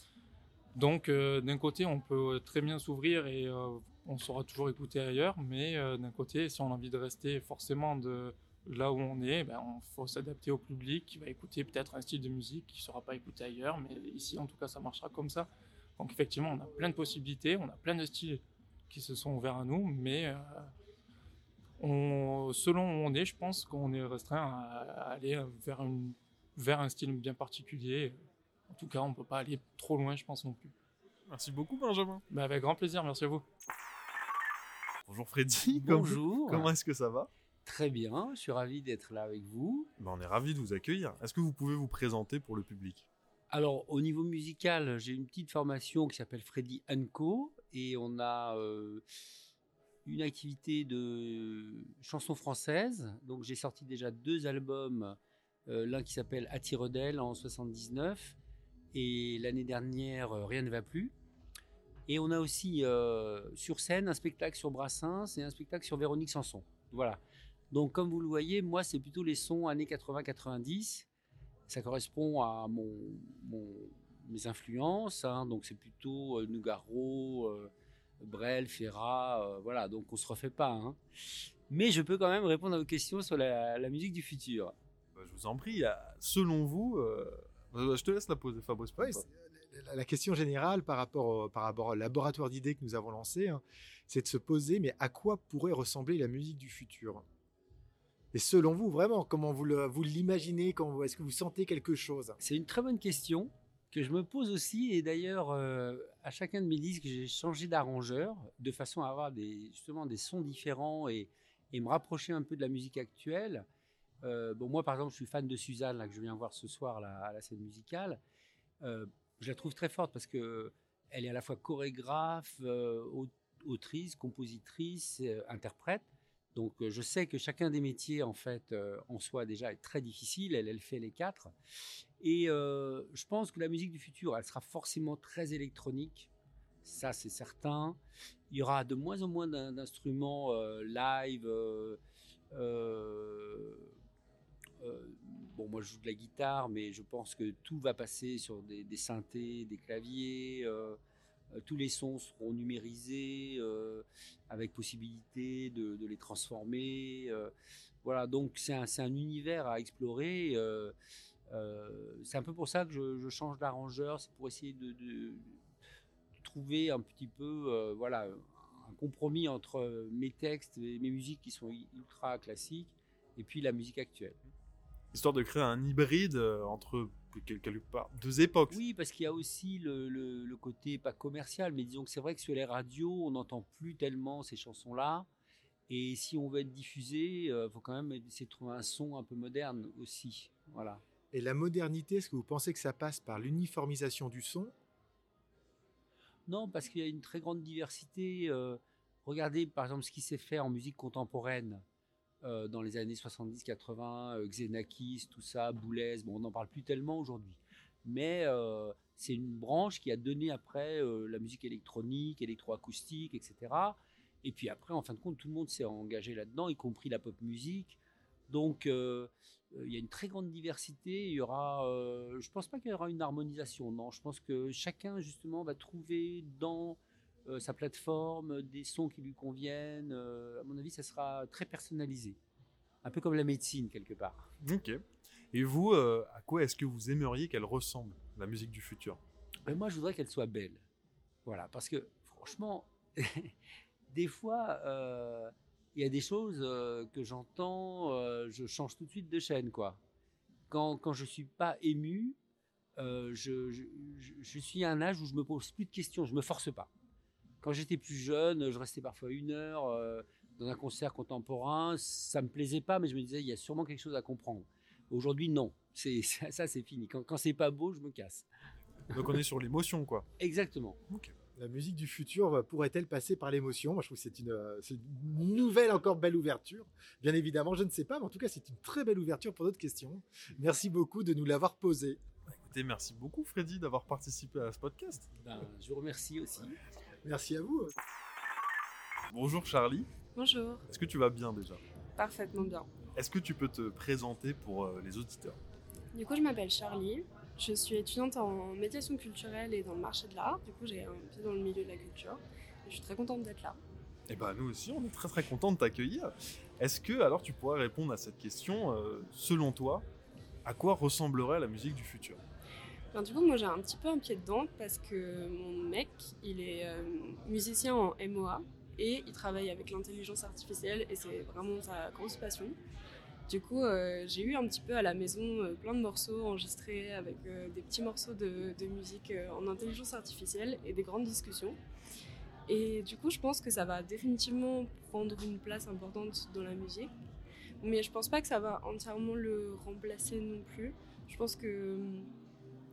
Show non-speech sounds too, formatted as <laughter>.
Donc euh, d'un côté, on peut très bien s'ouvrir et on sera toujours écouté ailleurs, mais d'un côté, si on a envie de rester forcément de là où on est, ben, il faut s'adapter au public qui va écouter peut-être un style de musique qui ne sera pas écouté ailleurs, mais ici en tout cas ça marchera comme ça. Donc effectivement on a plein de possibilités, on a plein de styles qui se sont ouverts à nous, mais euh, on, selon où on est, je pense qu'on est restreint à, aller vers, une, vers un style bien particulier. En tout cas on ne peut pas aller trop loin je pense non plus. Merci beaucoup Benjamin. Ben, avec grand plaisir, merci à vous. Bonjour Freddy. Bonjour. comment est-ce que ça va? Très bien, je suis ravi d'être là avec vous. Ben, on est ravi de vous accueillir. Est-ce que vous pouvez vous présenter pour le public? Alors, au niveau musical, j'ai une petite formation qui s'appelle Freddy Co. Et on a euh, une activité de chansons françaises. Donc, j'ai sorti déjà deux albums. Euh, l'un qui s'appelle Attiredel en 79 et l'année dernière euh, Rien ne va plus. Et on a aussi sur scène un spectacle sur Brassens et un spectacle sur Véronique Sanson. Voilà. Donc, comme vous le voyez, moi, c'est plutôt les sons années 80-90. Ça correspond à mon, mes influences. Hein. Donc, c'est plutôt euh, Nougaro, euh, Brel, Ferrat. Euh, voilà, donc on se refait pas. Hein. Mais je peux quand même répondre à vos questions sur la, musique du futur. Bah, je vous en prie. Selon vous, je te laisse la poser, Fabrice. la question générale par rapport, au, par rapport au laboratoire d'idées que nous avons lancé, hein, c'est de se poser, mais à quoi pourrait ressembler la musique du futur? Et selon vous, vraiment, comment vous l'imaginez Est-ce que vous sentez quelque chose? C'est une très bonne question que je me pose aussi. Et d'ailleurs, euh, à chacun de mes disques, j'ai changé d'arrangeur de façon à avoir justement des sons différents et, me rapprocher un peu de la musique actuelle. Euh, bon, moi, par exemple, je suis fan de Suzanne, que je viens voir ce soir là, à la scène musicale. Euh, je la trouve très forte parce que elle est à la fois chorégraphe, au- autrice, compositrice, interprète. Donc, euh, je sais que chacun des métiers, en fait, euh, en soi déjà est très difficile. Elle, fait les quatre. Et euh, je pense que la musique du futur, elle sera forcément très électronique. Ça, c'est certain. Il y aura de moins en moins d'in- d'instruments euh, live. bon, moi, je joue de la guitare, mais je pense que tout va passer sur des synthés, des claviers. Euh, tous les sons seront numérisés euh, avec possibilité de, les transformer. euh, voilà, donc c'est un, univers à explorer. c'est un peu pour ça que je, change d'arrangeur, c'est pour essayer de, trouver un petit peu, voilà, un compromis entre mes textes et mes musiques qui sont ultra classiques et puis la musique actuelle. Histoire de créer un hybride entre quelque part deux époques. Oui, parce qu'il y a aussi le, le- le côté pas commercial, mais disons que c'est vrai que sur les radios, on n'entend plus tellement ces chansons-là. Et si on veut être diffusé, il faut quand même essayer de trouver un son un peu moderne aussi. Voilà. Et la modernité, est-ce que vous pensez que ça passe par l'uniformisation du son? Non, parce qu'il y a une très grande diversité. euh, regardez par exemple ce qui s'est fait en musique contemporaine euh, dans les années 70-80, euh, Xenakis, tout ça, Boulez, bon, on n'en parle plus tellement aujourd'hui. Mais euh, c'est une branche qui a donné après la musique électronique, électroacoustique, etc. Et puis après, en fin de compte, tout le monde s'est engagé là-dedans, y compris la pop musique. Donc, il y a une très grande diversité. Il y aura, je pense pas qu'il y aura une harmonisation. Non, je pense que chacun justement va trouver dans euh, sa plateforme des sons qui lui conviennent. Euh, à mon avis, ça sera très personnalisé, un peu comme la médecine quelque part. Ok. Et vous, euh, à quoi est-ce que vous aimeriez qu'elle ressemble, la musique du futur? Mais moi, je voudrais qu'elle soit belle. Voilà, parce que franchement, <laughs> des fois, il y a des choses que j'entends, je change tout de suite de chaîne, quoi. Quand, quand je suis pas ému, euh, je, je, je- je suis à un âge où je me pose plus de questions, je me force pas. Quand j'étais plus jeune, je restais parfois une heure euh, dans un concert contemporain, ça me plaisait pas, mais je me disais, il y a sûrement quelque chose à comprendre. Aujourd'hui, non. C'est, <laughs> ça, ça, c'est fini. Quand, quand c'est pas beau, je me casse. Donc on est sur l'émotion, quoi. <laughs> Exactement. La musique du futur euh, pourrait-elle passer par l'émotion? Moi, je trouve que c'est une, euh, c'est une nouvelle, encore belle ouverture. Bien évidemment, je ne sais pas, mais en tout cas, c'est une très belle ouverture pour notre question. Merci beaucoup de nous l'avoir posée. Écoutez, merci beaucoup Freddy d'avoir participé à ce podcast. Ben, je vous remercie aussi. Merci à vous. Bonjour Charlie, Bonjour, est-ce que tu vas bien déjà? Parfaitement bien. Est-ce que tu peux te présenter pour euh, les auditeurs? Du coup, je m'appelle Charlie. Je suis étudiante en médiation culturelle et dans le marché de l'art. Du coup, j'ai un pied dans le milieu de la culture. Et je suis très contente d'être là. Eh ben nous aussi, on est très très content de t'accueillir. Est-ce que alors tu pourrais répondre à cette question euh, Selon toi, à quoi ressemblerait la musique du futur? Du coup, moi, j'ai un petit peu un pied dedans parce que mon mec, il est euh, musicien en MOA et il travaille avec l'intelligence artificielle et c'est vraiment sa grosse passion. Du coup, euh, j'ai eu un petit peu à la maison euh, plein de morceaux enregistrés avec des petits morceaux de, de musique en intelligence artificielle et des grandes discussions. Et du coup, je pense que ça va définitivement prendre une place importante dans la musique. Mais je pense pas que ça va entièrement le remplacer non plus. Je pense que